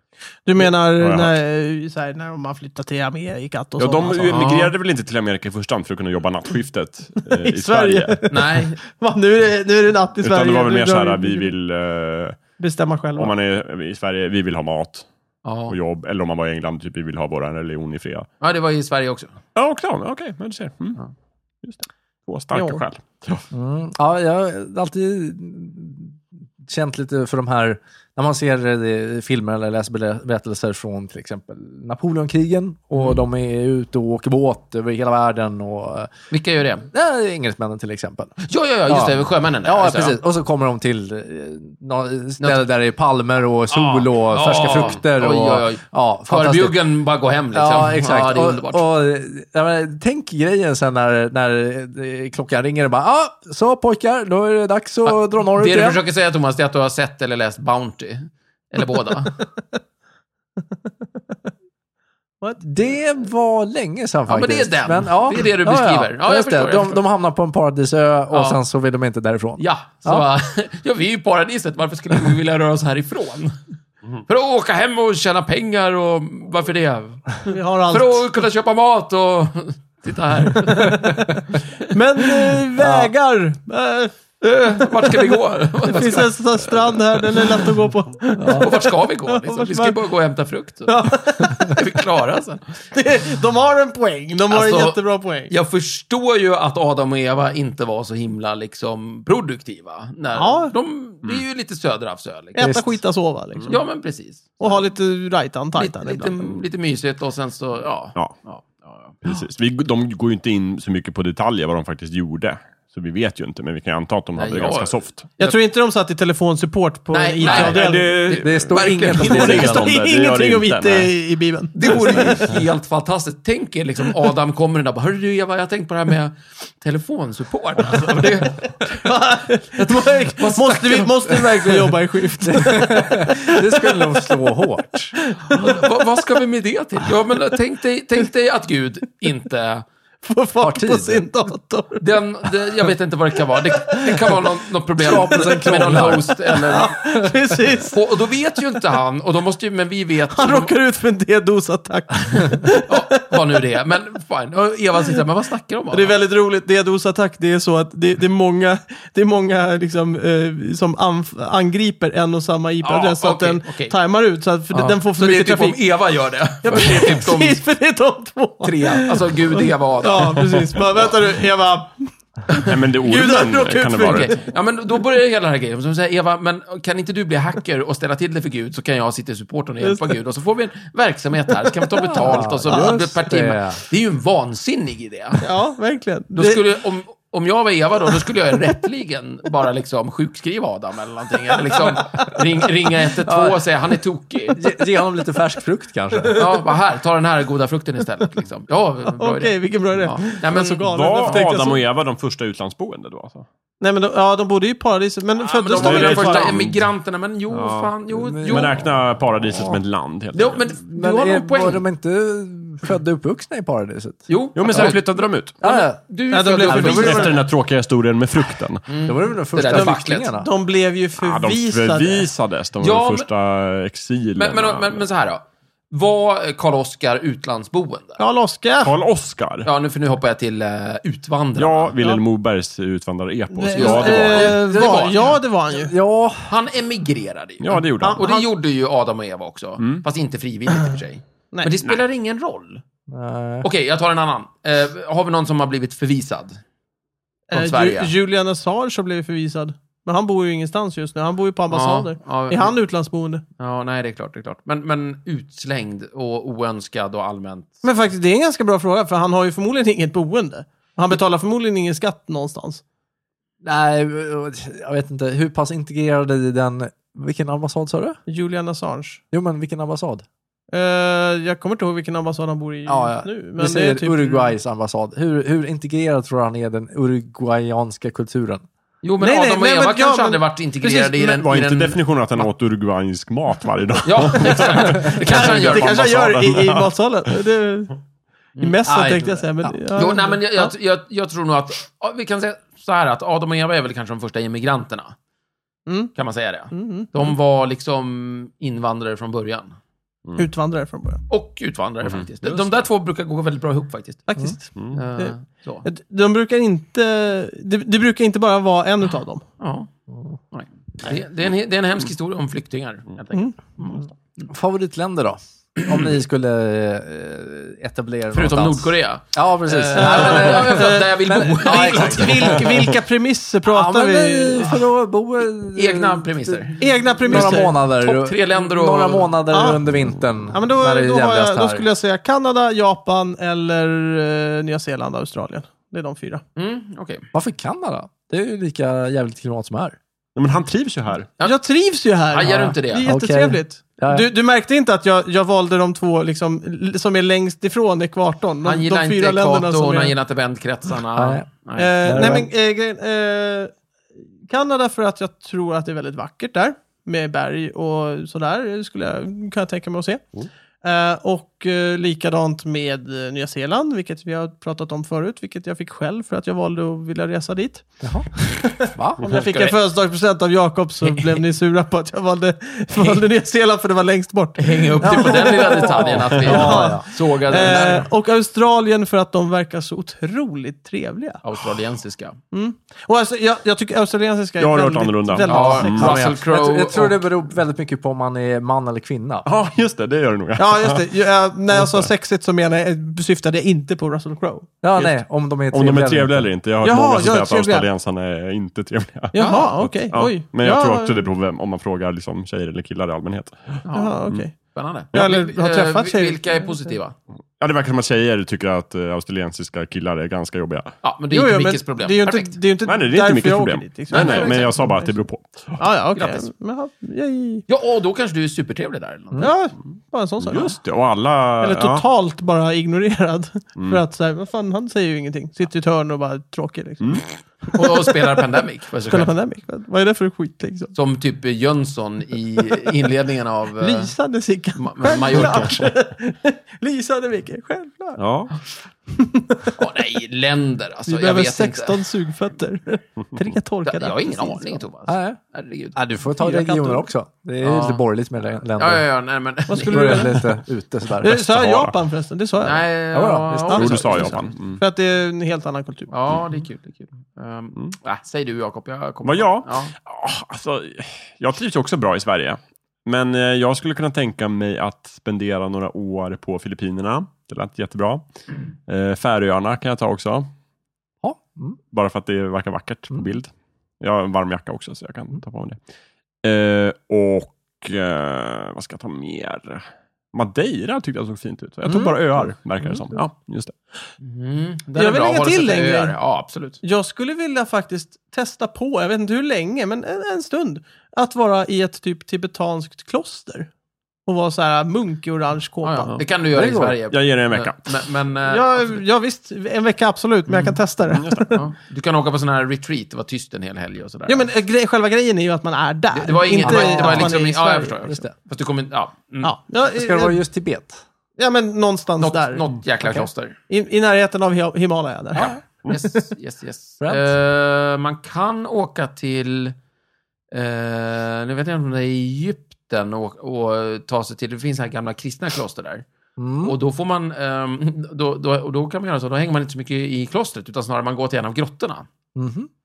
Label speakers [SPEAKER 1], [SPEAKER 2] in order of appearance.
[SPEAKER 1] Du menar
[SPEAKER 2] jag hört.
[SPEAKER 1] när, så här, när man flyttar till Amerika och alltså.
[SPEAKER 2] Ja, de
[SPEAKER 1] sådana saker.
[SPEAKER 2] emigrerade väl inte till Amerika i första hand för att kunna jobba nattskiftet eh, i,
[SPEAKER 1] I Sverige.
[SPEAKER 2] Sverige.
[SPEAKER 3] Nej,
[SPEAKER 1] Va, nu, är det, nu är det natt i
[SPEAKER 2] Utan
[SPEAKER 1] Sverige.
[SPEAKER 2] det var väl
[SPEAKER 1] Nu
[SPEAKER 2] mer
[SPEAKER 1] drar
[SPEAKER 2] så här,
[SPEAKER 1] vi-
[SPEAKER 2] vi vill, eh,
[SPEAKER 1] Bestämma själva.
[SPEAKER 2] om man är i Sverige, vi vill ha mat
[SPEAKER 3] ja.
[SPEAKER 2] och jobb. Eller om man var i England, typ vi vill ha vår religion i fred.
[SPEAKER 3] ja, det var ju i Sverige också.
[SPEAKER 2] Ja, och klar. Okej, men du ser. Mm.
[SPEAKER 3] Ja.
[SPEAKER 2] Just det. Två starka
[SPEAKER 1] Ja.
[SPEAKER 2] skäl.
[SPEAKER 4] Mm. Ja, jag har alltid känt lite för de här, när man ser eh, filmer eller läser belä- berättelser från till exempel Napoleonkrigen och de är ute och åker båt över hela världen och eh,
[SPEAKER 3] Vilka gör det?
[SPEAKER 4] ja, engelsmännen till exempel.
[SPEAKER 3] Ja, ja, ja, just
[SPEAKER 4] Ja.
[SPEAKER 3] det, sjömännen där.
[SPEAKER 4] Ja,
[SPEAKER 3] Just det,
[SPEAKER 4] precis. Och så kommer de till eh, nå- ställe där det är palmer och sol och
[SPEAKER 3] Ja.
[SPEAKER 4] färska frukter. Och,
[SPEAKER 3] Oj, oj, oj.
[SPEAKER 4] Ja, fantastiskt.
[SPEAKER 3] Förbjuggen bara gå hem liksom.
[SPEAKER 4] Ja, exakt.
[SPEAKER 3] Ja, det är underbart.
[SPEAKER 4] och, och, ja, men, tänk grejen sen när, när eh, klockan ringer och bara ah, så pojkar, då är det dags att dra norrut
[SPEAKER 3] det du
[SPEAKER 4] igen.
[SPEAKER 3] försöker säga Thomas, det är att du har sett eller läst Bounty. Eller båda.
[SPEAKER 4] Det var länge sedan
[SPEAKER 3] Ja, men
[SPEAKER 4] faktiskt.
[SPEAKER 3] det är den.
[SPEAKER 4] ja.
[SPEAKER 3] Det är det du beskriver. Ja, jag
[SPEAKER 4] just det.
[SPEAKER 3] förstår, jag
[SPEAKER 4] de, de hamnar på en paradisö och
[SPEAKER 3] Ja.
[SPEAKER 4] sen så vill de inte därifrån.
[SPEAKER 3] ja, så
[SPEAKER 4] Ja.
[SPEAKER 3] ja. ja, vi är ju i paradiset. Varför skulle vi vilja röra oss härifrån? För att åka hem och tjäna pengar och varför det?
[SPEAKER 1] Vi har allt.
[SPEAKER 3] För att kunna köpa mat och... Titta här.
[SPEAKER 1] Men eh, vägar! Eh,
[SPEAKER 3] Eh, Vart ska vi gå?
[SPEAKER 1] det finns en sån här strand här, den är lätt att gå på.
[SPEAKER 3] Och vart ska vi gå? Liksom? Vi ska ju bara gå och hämta frukt. Är vi klara sen?
[SPEAKER 1] Det- De har en poäng, de har en
[SPEAKER 3] Alltså,
[SPEAKER 1] jättebra poäng.
[SPEAKER 3] Jag förstår ju att Adam och Eva inte var så himla liksom, produktiva. När
[SPEAKER 1] Ja.
[SPEAKER 3] de, det är ju lite söderhavsö. Liksom.
[SPEAKER 1] Äta,
[SPEAKER 4] Visst.
[SPEAKER 1] skita, sova liksom.
[SPEAKER 3] Ja, men precis.
[SPEAKER 1] Och ha lite rajtan,
[SPEAKER 3] Lite,
[SPEAKER 1] tajtan
[SPEAKER 3] lite,
[SPEAKER 1] ibland.
[SPEAKER 3] lite mysigt och sen så, ja.
[SPEAKER 2] Ja,
[SPEAKER 3] ja, ja,
[SPEAKER 2] precis. Vi, de går ju inte in så mycket på detaljer vad de faktiskt gjorde. Så vi vet ju inte, men vi kan ju anta att de hade
[SPEAKER 3] Nej,
[SPEAKER 2] det ganska
[SPEAKER 3] jag-
[SPEAKER 2] soft.
[SPEAKER 1] Jag tror inte de satt i telefonsupport på
[SPEAKER 3] Nej, nej,
[SPEAKER 2] Nej,
[SPEAKER 1] IT-avdelningen.
[SPEAKER 2] det,
[SPEAKER 3] Det-
[SPEAKER 4] Det står
[SPEAKER 3] Verkligen.
[SPEAKER 4] inget om
[SPEAKER 2] Det
[SPEAKER 4] det.
[SPEAKER 2] står
[SPEAKER 1] Det
[SPEAKER 2] inget
[SPEAKER 1] står
[SPEAKER 2] om det, det gör
[SPEAKER 1] ingenting
[SPEAKER 2] det
[SPEAKER 1] om
[SPEAKER 2] inte,
[SPEAKER 1] IT i, i Bibeln.
[SPEAKER 3] Det vore ju helt fantastiskt. Tänk er liksom Adam kommer in där och bara, Hörru du Eva, jag har tänkt på det här med telefonsupport. Alltså, det,
[SPEAKER 1] måste, vi, måste vi verkligen jobba i skift?
[SPEAKER 4] Det skulle nog slå hårt.
[SPEAKER 3] vad, vad ska vi med det till? Ja, men tänk dig, tänk dig att Gud inte...
[SPEAKER 1] Få fart på
[SPEAKER 4] tid.
[SPEAKER 1] sin dator.
[SPEAKER 3] Den, det- jag vet inte vad det kan vara. Det, det kan vara något, något problem
[SPEAKER 4] Skapelsen
[SPEAKER 3] med någon
[SPEAKER 4] krånglar.
[SPEAKER 3] host eller...
[SPEAKER 1] Precis.
[SPEAKER 3] Och, och då vet ju inte han, och då måste ju, men vi vet
[SPEAKER 1] Han råkar ut för en D-dos-attack.
[SPEAKER 3] ja, vad nu det är. Men fine. Och Eva sitter där, men vad snackar de om?
[SPEAKER 1] Det är väldigt roligt, DDoS-attack, det är så att det, det är många, det är många liksom, eh, som anf- angriper en och samma IP-adress
[SPEAKER 3] Ja,
[SPEAKER 1] så att
[SPEAKER 3] okej,
[SPEAKER 1] den
[SPEAKER 3] okej.
[SPEAKER 1] tajmar ut, så att för den får
[SPEAKER 3] så
[SPEAKER 1] för
[SPEAKER 3] det är
[SPEAKER 1] mycket
[SPEAKER 3] typ om
[SPEAKER 1] trafik.
[SPEAKER 3] Eva gör det. Ja, det är typ de
[SPEAKER 1] Precis, för det är de två.
[SPEAKER 3] tre. Alltså Gud, Eva och Adam.
[SPEAKER 1] Ja, precis. Bara, vänta nu, Eva.
[SPEAKER 2] Nej, men det
[SPEAKER 1] Gud, jag
[SPEAKER 2] ormen
[SPEAKER 1] råkade
[SPEAKER 2] kan det
[SPEAKER 1] ut för-
[SPEAKER 2] vara.
[SPEAKER 3] Okej. Ja, men då börjar hela den här grejen. Som säger, Eva, men kan inte du bli hacker och ställa till det för Gud så kan jag sitta i supporten och hjälpa Gud och så får vi en verksamhet här, så kan vi ta betalt och så
[SPEAKER 4] Ja,
[SPEAKER 3] blir det per
[SPEAKER 4] just
[SPEAKER 3] timme.
[SPEAKER 4] det.
[SPEAKER 3] Det är ju en vansinnig idé.
[SPEAKER 1] Ja, verkligen.
[SPEAKER 3] Då skulle, om, om jag var Eva då, då skulle jag rättligen bara liksom sjukskriva Adam eller någonting. Eller liksom ring, ringa 112 och säga han är tokig.
[SPEAKER 4] Ge, ge honom lite färsk frukt kanske.
[SPEAKER 3] Ja, vad här, ta den här goda frukten istället. Liksom. Ja, bra
[SPEAKER 1] Okej,
[SPEAKER 3] idé.
[SPEAKER 1] vilken bra idé.
[SPEAKER 3] Ja. Nej, men-
[SPEAKER 1] men, så galen. Varför
[SPEAKER 2] Var
[SPEAKER 1] tänkte jag
[SPEAKER 2] Adam
[SPEAKER 1] så?
[SPEAKER 2] och Eva de första utlandsboende då? Alltså?
[SPEAKER 1] Nej, men de, ja, de bodde ju i paradiset, men
[SPEAKER 3] Ja, men
[SPEAKER 1] föddes
[SPEAKER 3] de var ju
[SPEAKER 2] Det är
[SPEAKER 3] de
[SPEAKER 1] i
[SPEAKER 3] första
[SPEAKER 1] paradiset?
[SPEAKER 3] emigranterna, men jo, fan, jo, jo.
[SPEAKER 2] Man räknar paradiset som ett land helt
[SPEAKER 3] Jo,
[SPEAKER 2] enkelt.
[SPEAKER 3] men
[SPEAKER 4] Men
[SPEAKER 3] du har
[SPEAKER 4] är,
[SPEAKER 3] nog
[SPEAKER 4] var
[SPEAKER 3] poäng.
[SPEAKER 4] de inte födda och uppvuxna i paradiset?
[SPEAKER 3] Jo,
[SPEAKER 2] Jo, men sen
[SPEAKER 3] absolut.
[SPEAKER 2] flyttade de ut.
[SPEAKER 4] Ja, ja.
[SPEAKER 3] Du
[SPEAKER 1] Ja, de blev
[SPEAKER 3] föddes-
[SPEAKER 1] förvisade.
[SPEAKER 2] Efter den här tråkiga historien med frukten.
[SPEAKER 3] Mm.
[SPEAKER 4] Då var det väl de
[SPEAKER 3] där
[SPEAKER 4] första
[SPEAKER 3] vacklet.
[SPEAKER 4] flyktingarna?
[SPEAKER 1] De blev ju
[SPEAKER 2] Ja, de
[SPEAKER 1] förvisade.
[SPEAKER 2] förvisades. De var
[SPEAKER 3] Ja,
[SPEAKER 2] de
[SPEAKER 3] men-
[SPEAKER 2] första exilerna.
[SPEAKER 3] men, men, men, men så här då. Var Karl Oskar utlandsboende? Ja.
[SPEAKER 1] Karl Oskar.
[SPEAKER 2] Karl Oskar. Ja,
[SPEAKER 3] nu, för nu hoppar jag till eh, utvandrarna.
[SPEAKER 2] Vilhelm Mobergs utvandrarepos. Ja,
[SPEAKER 1] Nej,
[SPEAKER 2] det var det.
[SPEAKER 1] eh,
[SPEAKER 3] Det var han.
[SPEAKER 1] Ja, det var han ju.
[SPEAKER 4] Ja,
[SPEAKER 3] Han emigrerade ju.
[SPEAKER 2] Ja, det gjorde han.
[SPEAKER 3] Och det
[SPEAKER 1] Han- Mm.
[SPEAKER 3] gjorde ju Adam och Eva också. Fast inte frivilligt i och för sig.
[SPEAKER 1] Nej.
[SPEAKER 3] Men det spelar ingen roll.
[SPEAKER 4] nej.
[SPEAKER 3] Okej, jag tar en annan. Eh, har vi någon som har blivit förvisad? Från
[SPEAKER 1] Eh, Ju-
[SPEAKER 3] Sverige?
[SPEAKER 1] Julian Assange har blivit förvisad. Men han bor ju ingenstans just nu. Han bor ju på ambassader.
[SPEAKER 3] ja.
[SPEAKER 1] är han utlandsboende?
[SPEAKER 3] Ja, nej, det är klart. Det är klart. Men, men utslängd och oönskad och allmänt.
[SPEAKER 1] Men faktiskt, det är en ganska bra fråga, för han har ju förmodligen inget boende. Han betalar förmodligen ingen skatt någonstans.
[SPEAKER 4] nej, eh, jag vet inte. Hur pass integrerade i den... Vilken ambassad sa du?
[SPEAKER 1] Julian Assange.
[SPEAKER 4] Jo, men vilken ambassad?
[SPEAKER 1] Eh, jag kommer inte ihåg vilken ambassad han bor i
[SPEAKER 4] Ja,
[SPEAKER 1] just
[SPEAKER 4] ja.
[SPEAKER 1] nu.
[SPEAKER 4] Vi
[SPEAKER 1] det
[SPEAKER 4] säger
[SPEAKER 1] är typ-
[SPEAKER 4] Uruguays ambassad. Hur, hur integrerad tror han är den uruguayanska kulturen?
[SPEAKER 3] Jo, men
[SPEAKER 1] Nej, nej,
[SPEAKER 3] Adam och
[SPEAKER 1] nej,
[SPEAKER 3] Eva
[SPEAKER 1] men- ja,
[SPEAKER 3] kanske
[SPEAKER 1] men-
[SPEAKER 3] hade varit integrerade
[SPEAKER 1] Precis,
[SPEAKER 3] i
[SPEAKER 1] men
[SPEAKER 3] den...
[SPEAKER 2] Var
[SPEAKER 3] i
[SPEAKER 2] inte
[SPEAKER 3] den...
[SPEAKER 2] definitionen att han åt uruguayansk mat varje dag?
[SPEAKER 3] Ja, exakt. Det kanske han gör.
[SPEAKER 1] Det kanske han gör
[SPEAKER 2] ambassaden.
[SPEAKER 1] i, i matsalen. Det, I mässan
[SPEAKER 3] Aj,
[SPEAKER 1] tänkte jag säga, men... Mm. Ja.
[SPEAKER 3] Jo, nej, men jag, jag, jag, jag tror nog att... ja, Vi kan säga så här att Adam och Eva är väl kanske de första immigranterna.
[SPEAKER 1] Mm.
[SPEAKER 3] Kan man säga det?
[SPEAKER 1] Mm, mm.
[SPEAKER 3] De var liksom invandrare från början.
[SPEAKER 1] Mm. Utvandrare från början.
[SPEAKER 3] Och utvandrare faktiskt. De, de där två brukar gå väldigt bra ihop faktiskt.
[SPEAKER 1] Faktiskt.
[SPEAKER 3] Eh,
[SPEAKER 1] Det-
[SPEAKER 3] så.
[SPEAKER 1] De brukar inte... Det, det brukar inte bara vara en utav dem.
[SPEAKER 3] Ja. Nej. Mm. Det, det, är en, he- det är en hemsk historia om flyktingar, helt enkelt.
[SPEAKER 4] Favoritländer då? Om ni skulle eh, etablera
[SPEAKER 3] Förutom
[SPEAKER 4] någonstans.
[SPEAKER 3] Nordkorea.
[SPEAKER 4] Ja, precis.
[SPEAKER 3] Eh,
[SPEAKER 4] Nej, men, eh,
[SPEAKER 3] ja, jag fattar, där jag vill bo.
[SPEAKER 4] Ja, exakt.
[SPEAKER 1] Vilk, vilka premisser
[SPEAKER 4] Ja,
[SPEAKER 1] pratar
[SPEAKER 4] men
[SPEAKER 1] vi?
[SPEAKER 4] eh, för att bo... eh,
[SPEAKER 3] Egna premisser.
[SPEAKER 1] Egna
[SPEAKER 4] Några
[SPEAKER 1] premisser.
[SPEAKER 4] månader.
[SPEAKER 3] Topp tre länder och-
[SPEAKER 4] Några månader
[SPEAKER 1] Ja.
[SPEAKER 4] under vintern.
[SPEAKER 1] Ah. Ja, men då,
[SPEAKER 4] när det är
[SPEAKER 1] då, har
[SPEAKER 4] jävligast
[SPEAKER 1] jag, då
[SPEAKER 4] här.
[SPEAKER 1] skulle jag säga Kanada, Japan eller eh, Nya Zeeland, Australien. Det är de fyra.
[SPEAKER 3] Mm, okej.
[SPEAKER 4] Varför Kanada? Det är ju lika jävligt klimat som här.
[SPEAKER 2] Nej, men han trivs ju här.
[SPEAKER 3] Ja.
[SPEAKER 1] Jag trivs ju här.
[SPEAKER 3] Hajar du inte
[SPEAKER 1] Det är
[SPEAKER 3] det?
[SPEAKER 4] Okej.
[SPEAKER 1] jättetrevligt.
[SPEAKER 4] Ja, ja.
[SPEAKER 1] Du, du märkte inte att jag, jag valde de två liksom, l- som är längst ifrån ekvatorn? De,
[SPEAKER 3] Han gillar
[SPEAKER 1] de
[SPEAKER 3] inte
[SPEAKER 1] fyra länderna som
[SPEAKER 3] ekvatorn,
[SPEAKER 1] är...
[SPEAKER 3] han gillar inte vändkretsarna.
[SPEAKER 4] Nej.
[SPEAKER 3] Nej.
[SPEAKER 1] Eh, nej,
[SPEAKER 4] Nej,
[SPEAKER 1] men, eh, grejen, eh, Kanada för att jag tror att det är väldigt vackert där. Med berg och sådär eh, skulle jag, kan jag tänka mig att se.
[SPEAKER 2] Mm.
[SPEAKER 1] Eh, och eh, likadant med eh, Nya Zeeland, vilket vi har pratat om förut, vilket jag fick själv för att jag valde att vilja resa dit.
[SPEAKER 4] Jaha. Va?
[SPEAKER 1] Om jag fick
[SPEAKER 3] Ska
[SPEAKER 1] en
[SPEAKER 3] vi-
[SPEAKER 1] födelsedagspresent av Jakob så blev ni sura på att jag valde, valde Nya Zeeland för det var längst bort.
[SPEAKER 3] Hänga upp det på den lilla detaljen att vi
[SPEAKER 4] Ja, ja.
[SPEAKER 3] sågade den
[SPEAKER 1] Eh,
[SPEAKER 3] där
[SPEAKER 1] och Australien för att de verkar så otroligt trevliga.
[SPEAKER 3] australiensiska.
[SPEAKER 1] Och alltså, jag, jag tycker australiensiska är
[SPEAKER 2] Jag har hört
[SPEAKER 1] väldigt,
[SPEAKER 2] annorlunda.
[SPEAKER 1] väldigt
[SPEAKER 3] Ja, mm.
[SPEAKER 1] sexigt.
[SPEAKER 4] Ja, men
[SPEAKER 3] Russell
[SPEAKER 4] jag- jag,
[SPEAKER 3] Crowe
[SPEAKER 4] tr- jag tror det
[SPEAKER 3] och-
[SPEAKER 4] beror väldigt mycket på om man är man eller kvinna.
[SPEAKER 2] Ja, just det. Det gör det nog.
[SPEAKER 1] Ja, just det. Ja, när jag sa sexigt så menar jag, eh, syftade jag inte på Russell Crowe.
[SPEAKER 4] Ja, nej, om de är
[SPEAKER 2] Om
[SPEAKER 4] trevliga.
[SPEAKER 2] de är trevliga eller inte. Jag har hört
[SPEAKER 1] Jaha,
[SPEAKER 2] många som
[SPEAKER 1] ja,
[SPEAKER 2] säger att
[SPEAKER 1] trevliga.
[SPEAKER 2] australiensarna är inte trevliga.
[SPEAKER 1] Jaha,
[SPEAKER 3] Ja,
[SPEAKER 1] okej.
[SPEAKER 2] Ja,
[SPEAKER 1] Oj.
[SPEAKER 2] Men jag
[SPEAKER 1] ja,
[SPEAKER 2] tror också det beror på vem, om man frågar liksom tjejer eller killar i allmänhet.
[SPEAKER 1] Jaha,
[SPEAKER 3] Mm.
[SPEAKER 1] okej.
[SPEAKER 3] Spännande.
[SPEAKER 1] Ja, eller har
[SPEAKER 3] Eh,
[SPEAKER 1] träffat
[SPEAKER 3] vi-
[SPEAKER 1] sig.
[SPEAKER 3] Vilka är positiva?
[SPEAKER 2] Ja, det verkar som att tjejer tycker att eh, australiensiska killar är ganska jobbiga.
[SPEAKER 3] Ja, men det är
[SPEAKER 1] Jo,
[SPEAKER 3] inte
[SPEAKER 1] jo, men
[SPEAKER 3] Mickes problem.
[SPEAKER 1] Det är ju
[SPEAKER 3] Perfekt.
[SPEAKER 1] inte, det är ju inte
[SPEAKER 2] Nej, nej, det är
[SPEAKER 1] därför
[SPEAKER 2] inte mycket
[SPEAKER 1] jag åker
[SPEAKER 2] problem.
[SPEAKER 1] Dit, liksom.
[SPEAKER 2] Nej, nej, men jag sa bara att det beror på.
[SPEAKER 1] Ja, ja, okej.
[SPEAKER 3] Grattis. Mm.
[SPEAKER 1] Men ja, yay.
[SPEAKER 3] Ja, och då kanske du är supertrevlig där. Eller något.
[SPEAKER 1] Ja, bara en sån sak.
[SPEAKER 2] Just det, och alla...
[SPEAKER 1] Eller
[SPEAKER 2] ja. Mm.
[SPEAKER 1] totalt bara ignorerad. För att så här, vad fan, han säger ju ingenting. Sitter i ett hörn och bara är tråkig liksom.
[SPEAKER 2] Mm.
[SPEAKER 3] Och, och spelar Pandemic för sig
[SPEAKER 1] Kolla
[SPEAKER 3] själv.
[SPEAKER 1] Pandemic. Vad vad är det för skit liksom?
[SPEAKER 3] Som typ Jönsson i inledningen av... eh,
[SPEAKER 1] Lysande Sickan.
[SPEAKER 3] Ma- Ma- Mallorca.
[SPEAKER 1] Lysande Micke, självklart.
[SPEAKER 2] Ja.
[SPEAKER 3] Ja, nej, länder alltså.
[SPEAKER 1] Vi
[SPEAKER 3] jag
[SPEAKER 1] behöver
[SPEAKER 3] vet
[SPEAKER 1] 16
[SPEAKER 3] inte.
[SPEAKER 1] sugfötter. Tre torkade
[SPEAKER 3] Jag har ingen
[SPEAKER 1] apelsiner.
[SPEAKER 3] aning, Thomas.
[SPEAKER 4] Nej.
[SPEAKER 3] Herregud.
[SPEAKER 4] Ja, du får ta
[SPEAKER 1] Fyra
[SPEAKER 4] regioner
[SPEAKER 1] katter.
[SPEAKER 4] också. Det är
[SPEAKER 3] Ja.
[SPEAKER 4] lite borgerligt med lä- länder.
[SPEAKER 3] Ja, ja, ja, nej men...
[SPEAKER 1] Vad
[SPEAKER 4] Då
[SPEAKER 1] skulle
[SPEAKER 4] är
[SPEAKER 1] du
[SPEAKER 4] det
[SPEAKER 1] välja?
[SPEAKER 4] lite ute sådär.
[SPEAKER 1] Det sa jag
[SPEAKER 2] Västerhavet.
[SPEAKER 1] Japan förresten? Det sa jag.
[SPEAKER 3] Nej,
[SPEAKER 4] ja, visst.
[SPEAKER 2] Jo,
[SPEAKER 1] men-
[SPEAKER 2] du sa Japan. Mm.
[SPEAKER 1] För att det är en helt annan kultur.
[SPEAKER 3] Ja, det är kul. Det är kul. Ehm, ah, säg du, Jakob. Jag kommer
[SPEAKER 2] Mm. Vad
[SPEAKER 3] på-
[SPEAKER 2] jag?
[SPEAKER 3] Ja.
[SPEAKER 2] Ah, Alltså, jag trivs ju också bra i Sverige. Men eh, jag skulle kunna tänka mig att spendera några år på Filippinerna. Det lät jättebra. Eh, Färöarna kan jag ta också.
[SPEAKER 4] Ja. Mm.
[SPEAKER 2] Bara för att det verkar vackert på
[SPEAKER 4] Mm.
[SPEAKER 2] bild. Jag har en varm jacka också, så jag kan ta på mig det. Eh, och eh, vad ska jag ta mer? Madeira tyckte jag såg fint ut. Jag tog
[SPEAKER 4] Mm.
[SPEAKER 2] bara öar, verkar det som. Ja, just det.
[SPEAKER 3] Mm, den
[SPEAKER 1] Jag
[SPEAKER 3] är
[SPEAKER 1] vill
[SPEAKER 3] bra.
[SPEAKER 1] lägga
[SPEAKER 3] Har du
[SPEAKER 1] till
[SPEAKER 3] sett
[SPEAKER 1] en
[SPEAKER 3] öar?
[SPEAKER 1] grej.
[SPEAKER 3] Ja, absolut.
[SPEAKER 1] Jag skulle vilja faktiskt testa på, jag vet inte hur länge, men en, en stund, att vara i ett typ tibetanskt kloster. Och vara så här munk i orange kåpa.
[SPEAKER 3] Ja, ja. Det kan du göra
[SPEAKER 4] Det
[SPEAKER 3] i
[SPEAKER 4] går.
[SPEAKER 3] Sverige.
[SPEAKER 2] Jag ger dig en vecka.
[SPEAKER 3] Men, men, eh,
[SPEAKER 1] Ja,
[SPEAKER 3] absolut.
[SPEAKER 1] ja visst, en vecka absolut, men jag kan
[SPEAKER 3] Mm.
[SPEAKER 1] testa det.
[SPEAKER 3] Ja. Du kan åka på sån här retreat och vara tyst en hel helg och sådär.
[SPEAKER 1] Ja, men eh, grej, själva grejen är ju att man är där.
[SPEAKER 3] det, det var inget...
[SPEAKER 1] inte
[SPEAKER 3] det var- det
[SPEAKER 1] att
[SPEAKER 3] var
[SPEAKER 1] man
[SPEAKER 3] liksom...
[SPEAKER 1] är i
[SPEAKER 3] Ja, jag
[SPEAKER 1] Sverige.
[SPEAKER 3] förstår. Jag
[SPEAKER 4] Just
[SPEAKER 3] förstår.
[SPEAKER 4] det.
[SPEAKER 3] Fast du kommer inte... Ja. Mm.
[SPEAKER 1] Ja, ja,
[SPEAKER 4] Ska det
[SPEAKER 1] eh,
[SPEAKER 4] vara just Tibet?
[SPEAKER 1] ja, men någonstans
[SPEAKER 3] Något,
[SPEAKER 1] där.
[SPEAKER 3] något jäkla kloster.
[SPEAKER 1] I, I närheten av Hi- Himalaya där.
[SPEAKER 3] Yes, yes, yes.
[SPEAKER 4] Brant.
[SPEAKER 3] Eh, man kan åka till... eh, nu vet jag inte om det är Egypten och, och ta sig till... Det finns så här gamla kristna kloster där.
[SPEAKER 4] Mm.
[SPEAKER 3] Och då får man... ehm, då, då, och då kan man göra så. Då hänger man inte så mycket i klostret, utan snarare man går till en av grottorna.
[SPEAKER 4] Mhm.